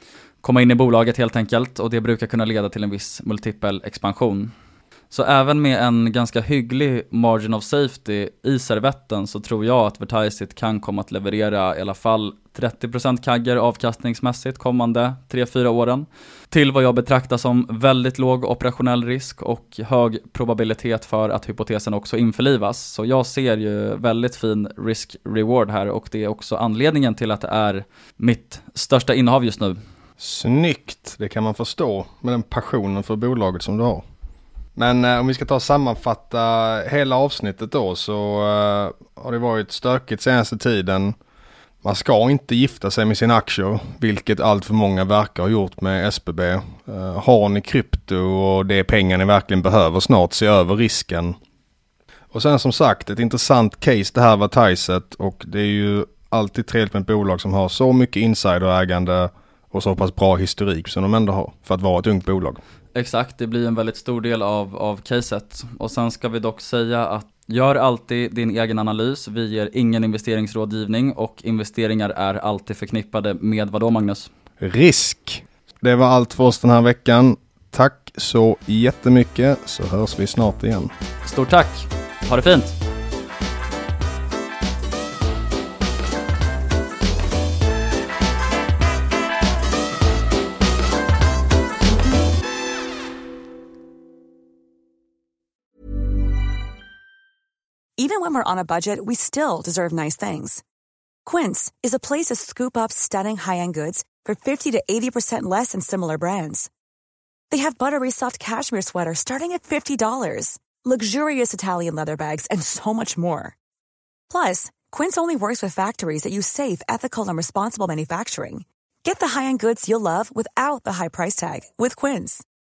komma in i bolaget helt enkelt och det brukar kunna leda till en viss multipel expansion. Så även med en ganska hygglig margin of safety i servetten så tror jag att Vertiseit kan komma att leverera i alla fall 30% kagger avkastningsmässigt kommande 3-4 åren. Till vad jag betraktar som väldigt låg operationell risk och hög probabilitet för att hypotesen också införlivas. Så jag ser ju väldigt fin risk-reward här och det är också anledningen till att det är mitt största innehav just nu. Snyggt, det kan man förstå med den passionen för bolaget som du har. Men eh, om vi ska ta och sammanfatta hela avsnittet då så eh, har det varit stökigt senaste tiden. Man ska inte gifta sig med sina aktier, vilket allt för många verkar ha gjort med SBB. Eh, har ni krypto och det är pengar ni verkligen behöver snart, se över risken. Och sen som sagt, ett intressant case det här var Tyset och det är ju alltid trevligt med ett bolag som har så mycket insiderägande och så pass bra historik som de ändå har för att vara ett ungt bolag. Exakt, det blir en väldigt stor del av, av caset. Och sen ska vi dock säga att gör alltid din egen analys. Vi ger ingen investeringsrådgivning och investeringar är alltid förknippade med vad då Magnus? Risk! Det var allt för oss den här veckan. Tack så jättemycket så hörs vi snart igen. Stort tack! Ha det fint! When we're on a budget, we still deserve nice things. Quince is a place to scoop up stunning high-end goods for 50 to 80% less than similar brands. They have buttery soft cashmere sweaters starting at $50, luxurious Italian leather bags, and so much more. Plus, Quince only works with factories that use safe, ethical, and responsible manufacturing. Get the high-end goods you'll love without the high price tag with Quince.